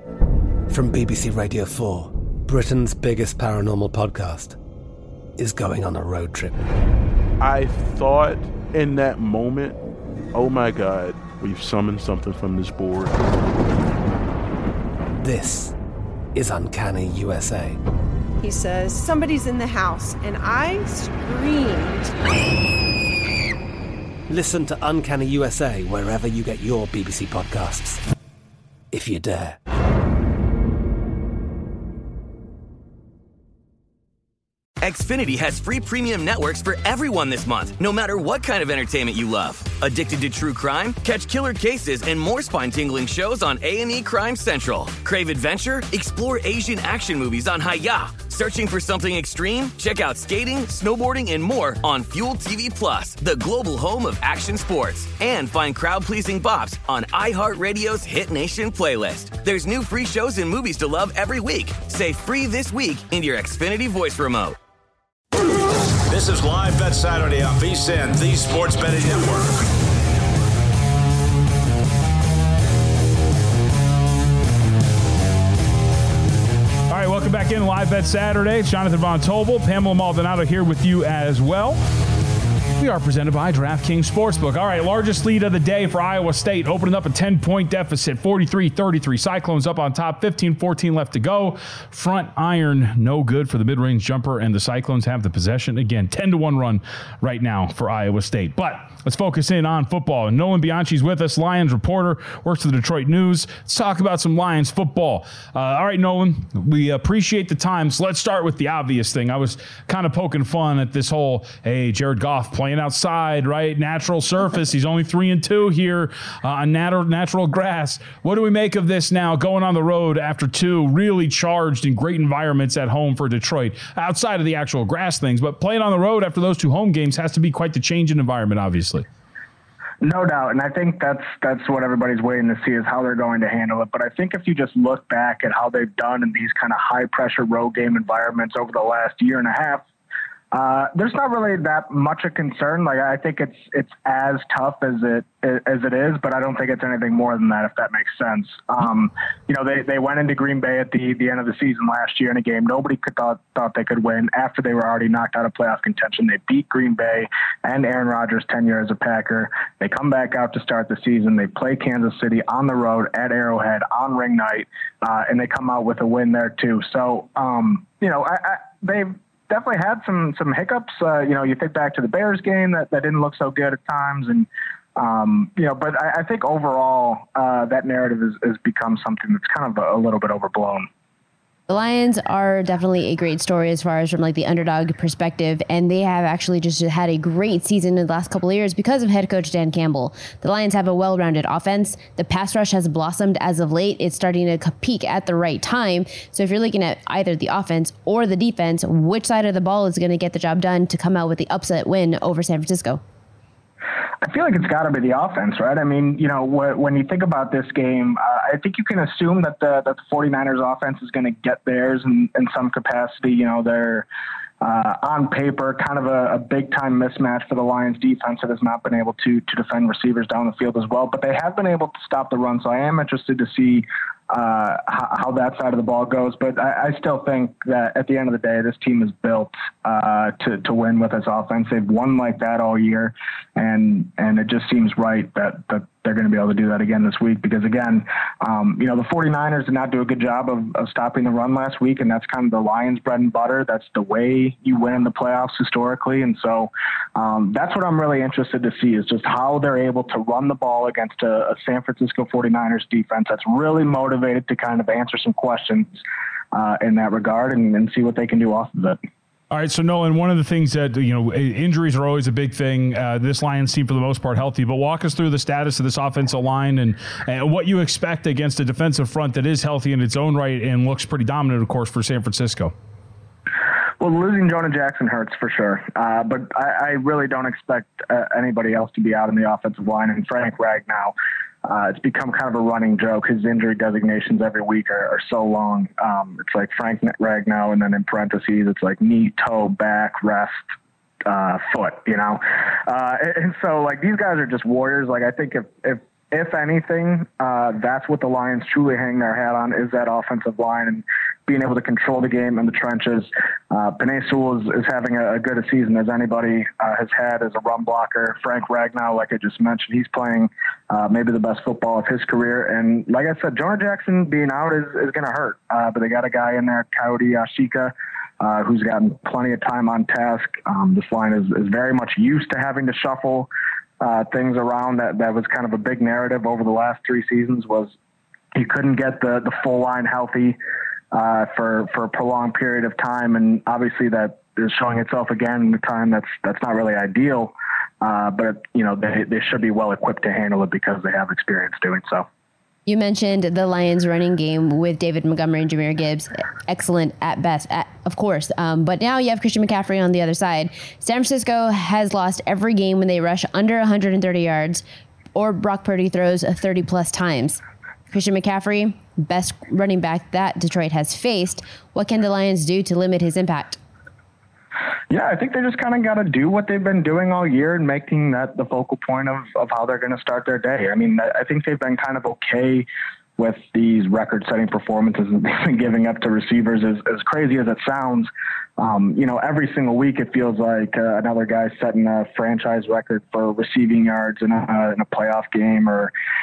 From BBC Radio 4, Britain's biggest paranormal podcast is going on a road trip. I thought in that moment, oh my God, we've summoned something from this board. This is Uncanny USA. He says, Somebody's in the house, and I screamed. Listen to Uncanny USA wherever you get your BBC podcasts, if you dare. Xfinity has free premium networks for everyone this month, no matter what kind of entertainment you love. Addicted to true crime? Catch killer cases and more spine-tingling shows on A&E Crime Central. Crave adventure? Explore Asian action movies on Hi-YAH. Searching for something extreme? Check out skating, snowboarding, and more on Fuel TV Plus, the global home of action sports. And find crowd-pleasing bops on iHeartRadio's Hit Nation playlist. There's new free shows and movies to love every week. Say free this week in your Xfinity voice remote. This is Live Bet Saturday on VSIN, the Sports Betting Network. All right, welcome back in Live Bet Saturday. Jonathan Von Tobel, Pamela Maldonado here with you as well. We are presented by DraftKings Sportsbook. All right, largest lead of the day for Iowa State, opening up a 10 point deficit, 43 33. Cyclones up on top, 15 14 left to go. Front iron, no good for the mid range jumper, and the Cyclones have the possession. Again, 10 to 1 run right now for Iowa State. But let's focus in on football. Nolan Bianchi's with us, Lions reporter, works for the Detroit News. Let's talk about some Lions football. Uh, all right, Nolan, we appreciate the time. So let's start with the obvious thing. I was kind of poking fun at this whole, hey, Jared Goff playing outside, right? Natural surface. He's only three and two here uh, on natural natural grass. What do we make of this now? Going on the road after two really charged and great environments at home for Detroit, outside of the actual grass things, but playing on the road after those two home games has to be quite the change in environment, obviously. No doubt, and I think that's that's what everybody's waiting to see is how they're going to handle it. But I think if you just look back at how they've done in these kind of high pressure road game environments over the last year and a half, uh, there's not really that much a concern. Like I think it's it's as tough as it as it is, but I don't think it's anything more than that. If that makes sense. Um, you know, they, they went into Green Bay at the the end of the season last year in a game nobody could thought thought they could win after they were already knocked out of playoff contention. They beat Green Bay and Aaron Rodgers' tenure as a Packer. They come back out to start the season. They play Kansas City on the road at Arrowhead on ring night, uh, and they come out with a win there too. So um, you know, I, I, they've definitely had some some hiccups. Uh, you know, you think back to the Bears game that, that didn't look so good at times, and um, you know, but I, I think overall uh, that narrative has, has become something that's kind of a, a little bit overblown. The Lions are definitely a great story as far as from like the underdog perspective, and they have actually just had a great season in the last couple of years because of head coach Dan Campbell. The Lions have a well-rounded offense. The pass rush has blossomed as of late. It's starting to peak at the right time. So if you're looking at either the offense or the defense, which side of the ball is going to get the job done to come out with the upset win over San Francisco? I feel like it's got to be the offense, right? I mean, you know, wh- when you think about this game, uh, I think you can assume that the that the 49ers offense is going to get theirs in, in some capacity. You know, they're uh, on paper kind of a, a big time mismatch for the Lions defense that has not been able to to defend receivers down the field as well, but they have been able to stop the run. So I am interested to see uh, how, that side of the ball goes. But I, I, still think that at the end of the day, this team is built uh, to to win with its offense. They've won like that all year, and and it just seems right that that they're going to be able to do that again this week because again, um, you know, the 49ers did not do a good job of, of stopping the run last week, and that's kind of the Lions' bread and butter. That's the way you win in the playoffs historically, and so um, that's what I'm really interested to see is just how they're able to run the ball against a, a San Francisco 49ers defense that's really motivated to kind of answer some questions uh, in that regard and, and see what they can do off of it. All right, so Nolan, one of the things that you know, injuries are always a big thing. Uh, this Lions team, for the most part, healthy. But walk us through the status of this offensive line and, and what you expect against a defensive front that is healthy in its own right and looks pretty dominant, of course, for San Francisco. Well, losing Jonah Jackson hurts for sure, uh, but I, I, really don't expect uh, anybody else to be out in the offensive line. And Frank Ragnow, uh, it's become kind of a running joke. His injury designations every week are, are so long. Um, it's like Frank Ragnow, and then in parentheses, it's like knee, toe, back, rest, uh, foot. You know, uh, and so like these guys are just warriors. Like I think if if if anything, uh, that's what the Lions truly hang their hat on is that offensive line and being able to control the game in the trenches. Uh, Penei Sewell is, is having a, a, good a season as anybody uh, has had as a run blocker. Frank Ragnow, like I just mentioned, he's playing uh, maybe the best football of his career. And like I said, Jonah Jackson being out is, is going to hurt. Uh, but they got a guy in there, Kayode Awosika, uh, who's gotten plenty of time on task. Um, this line is, is very much used to having to shuffle uh, things around. That that was kind of a big narrative over the last three seasons was he couldn't get the the full line healthy uh, for for a prolonged period of time, and obviously that is showing itself again in the time that's that's not really ideal. Uh, but you know they they should be well equipped to handle it because they have experience doing so. You mentioned the Lions running game with David Montgomery and Jahmyr Gibbs. Excellent at best, at, of course. Um, but now you have Christian McCaffrey on the other side. San Francisco has lost every game when they rush under 130 yards or Brock Purdy throws 30 plus times. Christian McCaffrey, best running back that Detroit has faced. What can the Lions do to limit his impact? Yeah, I think they just kind of got to do what they've been doing all year and making that the focal point of, of how they're going to start their day. I mean, I think they've been kind of okay with these record setting performances they've been giving up to receivers as, as crazy as it sounds um, you know, every single week it feels like uh, another guy setting a franchise record for receiving yards in a, in a playoff game, or